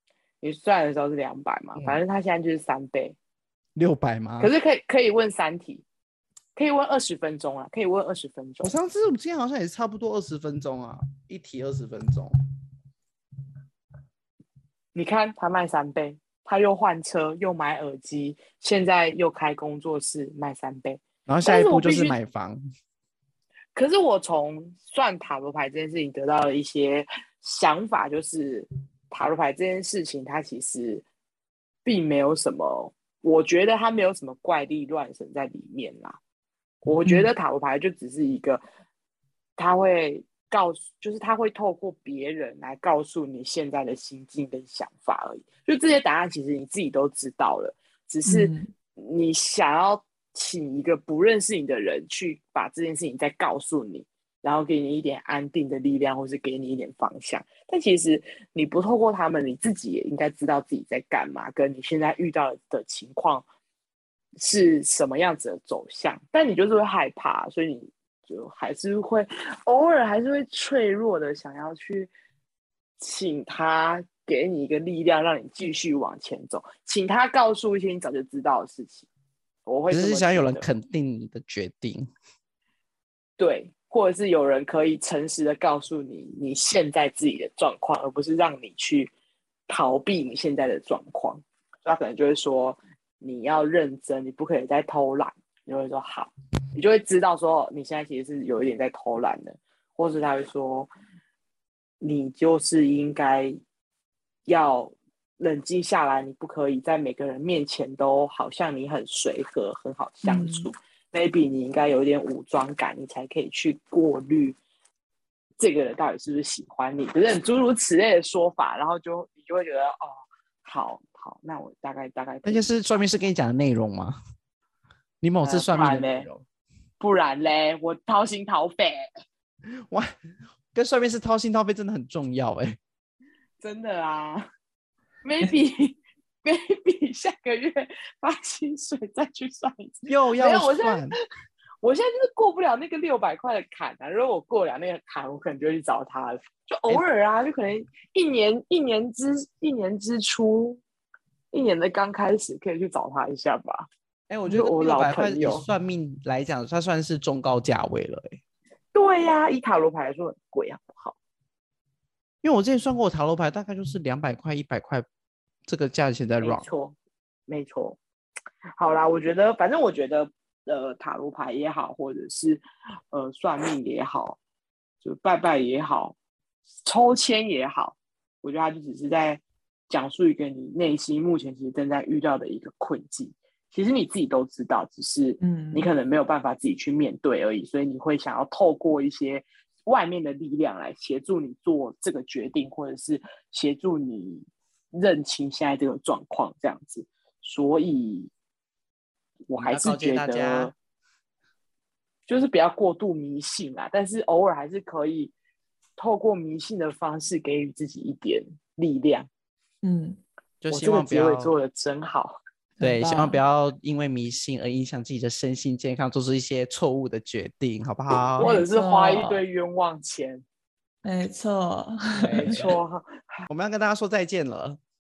你算的时候是两百嘛嗯，啊反正他现在就是三倍，六百吗？可是可以可以问三题，可以问二十分钟啊，可以问二十分钟我。上次我记得好像也差不多二十分钟啊，一题二十分钟。你看他卖三倍，他又换车，又买耳机，现在又开工作室卖三倍。然后但下一是步我就必是须买房，可是我从算塔罗牌这件事情得到了一些想法，就是塔罗牌这件事情，它其实并没有什么，我觉得它没有什么怪力乱神在里面啦。我觉得塔罗牌就只是一个，它会告诉，就是它会透过别人来告诉你现在的心境跟想法而已。就这些答案，其实你自己都知道了，只是嗯你想要请一个不认识你的人去把这件事情再告诉你，然后给你一点安定的力量，或是给你一点方向。但其实你不透过他们，你自己也应该知道自己在干嘛，跟你现在遇到的情况是什么样子的走向。但你就是会害怕，所以你就还是会偶尔还是会脆弱的想要去请他给你一个力量，让你继续往前走，请他告诉一些你早就知道的事情。我会只这是么想有觉人得肯定你的决定。对，或者是有人可以诚实的告诉你你现在自己的状况，而不是让你去逃避你现在的状况。他可能就会说你要认真，你不可以再偷懒。你就会说好，你就会知道说你现在其实是有一点在偷懒的，或是他会说你就是应该要冷静下来，你不可以在每个人面前都好像你很随和、很好相处。maybe 你应该有一点武装感，你才可以去过滤这个人到底是不是喜欢你，不是诸如此类的说法，然后就你就会觉得哦，好好，那我大概大概那可以些是算命师跟你讲的内容吗？你某次呃算不命的然嘞内容，不然嘞，我掏心掏肺， 哇，跟算命师掏心掏肺真的很重要 哎、真的啊，maybe maybe 下个月发薪水再去算一次。又没要有我现在算，我现在就是过不了那个六百块的坎啊！如果我过了那个坎，我可能就会去找他了。就偶尔啊，就可能一年一年之一年之初，一年的刚开始可以去找他一下吧。哎、我我觉得我六老百块朋以友算命来讲，它算是中高价位了、欸。对呀、以塔罗牌来说很贵啊，不好。因为我之前算过塔罗牌，大概就是两百块、一百块这个价钱在没 run。错，没错。好啦，我觉得，反正我觉得，呃，塔罗牌也好，或者是呃算命也好，就拜拜也好，抽签也好，我觉得它就只是在讲述一个你内心目前其实正在遇到的一个困境。其实你自己都知道，只是嗯你可能没有办法自己去面对而已，所以你会想要透过一些外面的力量来协助你做这个决定，或者是协助你认清现在这个状况这样子。所以，我我们嗯还要是告诫觉大得家，就是不要过度迷信啦，但是偶尔还是可以透过迷信的方式给予自己一点力量。嗯，就我希这个望不结尾要做的真好。对，很希望不棒要因为迷信而影响自己的身心健康，做出一些错误的决定，好不好？或者是花一错堆冤枉钱，没错。 没错。我们要跟大家说再见了，